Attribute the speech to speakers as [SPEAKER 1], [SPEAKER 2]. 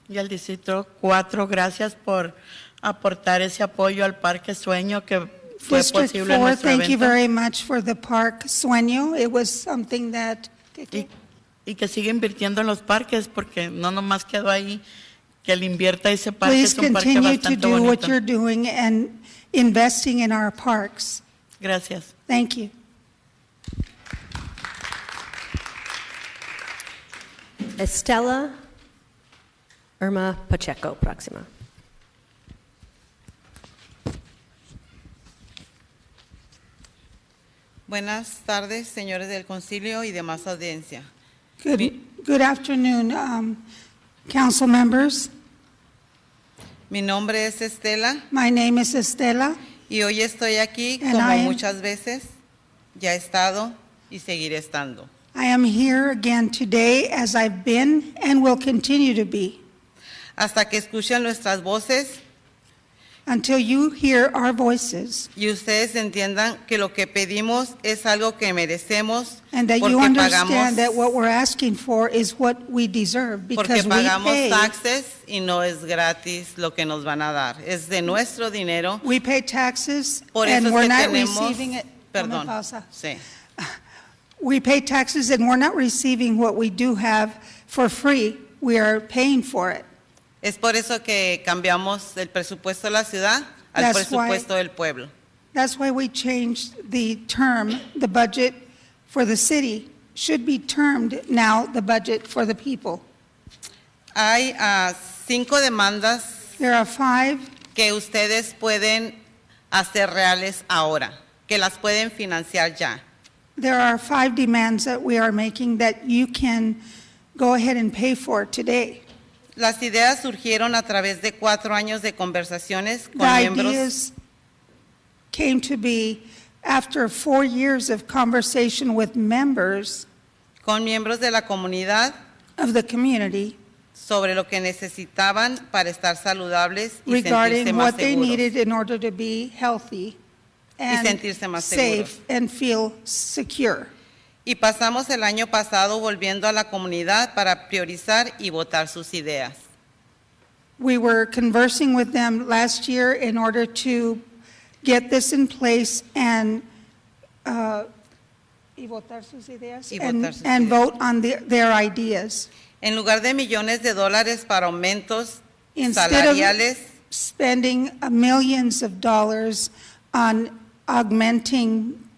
[SPEAKER 1] Y al Distrito 4, gracias por aportar ese apoyo al Parque Sueño que fue
[SPEAKER 2] District
[SPEAKER 1] posible
[SPEAKER 2] 4,
[SPEAKER 1] en nuestro
[SPEAKER 2] thank you
[SPEAKER 1] evento
[SPEAKER 2] very much for the park sueño. It was something that,
[SPEAKER 1] y, y que sigue invirtiendo en los parques porque no nomás quedó ahí que le invierta ese parque,
[SPEAKER 2] please
[SPEAKER 1] es un parque
[SPEAKER 2] continue to
[SPEAKER 1] bastante
[SPEAKER 2] do what
[SPEAKER 1] bonito.
[SPEAKER 2] you're doing and investing in our parks.
[SPEAKER 1] Gracias.
[SPEAKER 2] Thank you.
[SPEAKER 3] Estela Irma Pacheco Proxima.
[SPEAKER 4] Buenas tardes, señores del concilio y demás audiencia.
[SPEAKER 2] Good, good afternoon, um, council members.
[SPEAKER 4] Mi nombre es Estela
[SPEAKER 2] My name is Estela,
[SPEAKER 4] y hoy estoy aquí
[SPEAKER 2] And
[SPEAKER 4] como
[SPEAKER 2] I am-
[SPEAKER 4] muchas veces ya he estado y seguiré estando.
[SPEAKER 2] I am here again today as I've been and will continue to be
[SPEAKER 4] Hasta que escuchen nuestras voces
[SPEAKER 2] until you hear our voices
[SPEAKER 4] y ustedes entiendan que lo que pedimos es algo que merecemos
[SPEAKER 2] and that you
[SPEAKER 4] porque pagamos,
[SPEAKER 2] understand that what we're asking for is what we deserve
[SPEAKER 4] porque
[SPEAKER 2] because we
[SPEAKER 4] pagamos
[SPEAKER 2] pay.
[SPEAKER 4] taxes y no es gratis lo que nos van a dar. Es de nuestro dinero.
[SPEAKER 2] We pay taxes
[SPEAKER 4] Por eso
[SPEAKER 2] and
[SPEAKER 4] es
[SPEAKER 2] we're
[SPEAKER 4] que
[SPEAKER 2] not
[SPEAKER 4] tenemos,
[SPEAKER 2] receiving it. Dame
[SPEAKER 4] perdón,
[SPEAKER 2] pausa.
[SPEAKER 4] sí.
[SPEAKER 2] We pay taxes and we're not receiving what we do have for free. We are paying for it.
[SPEAKER 4] Es por eso que cambiamos el presupuesto de la ciudad al
[SPEAKER 2] That's
[SPEAKER 4] presupuesto del pueblo.
[SPEAKER 2] That's why we changed the term, the budget for the city should be termed now the budget for the people.
[SPEAKER 4] Hay ah, cinco demandas
[SPEAKER 2] There are five
[SPEAKER 4] que ustedes pueden hacer reales ahora, que las pueden financiar ya.
[SPEAKER 2] There are five demands that we are making that you can go ahead and pay for today.
[SPEAKER 4] Las ideas surgieron a través de cuatro años de conversaciones con
[SPEAKER 2] The
[SPEAKER 4] miembros
[SPEAKER 2] ideas came to be after four years of conversation with members
[SPEAKER 4] con miembros de la comunidad
[SPEAKER 2] of the community
[SPEAKER 4] sobre lo que necesitaban para estar saludables y sentirse
[SPEAKER 2] regarding
[SPEAKER 4] más
[SPEAKER 2] what they
[SPEAKER 4] seguros.
[SPEAKER 2] needed in order to be healthy and
[SPEAKER 4] sentirse más
[SPEAKER 2] safe
[SPEAKER 4] seguros.
[SPEAKER 2] and feel secure.
[SPEAKER 4] Y pasamos el año pasado volviendo a la comunidad para priorizar y votar sus ideas.
[SPEAKER 2] We were conversing with them last year in order to get this in place and, uh, y votar sus ideas,
[SPEAKER 4] Y
[SPEAKER 2] and-
[SPEAKER 4] votar sus
[SPEAKER 2] and
[SPEAKER 4] ideas.
[SPEAKER 2] vote on the- their ideas.
[SPEAKER 4] En lugar de millones de dólares para aumentos
[SPEAKER 2] Instead
[SPEAKER 4] salariales,
[SPEAKER 2] of spending uh, millions of dollars on augmenting,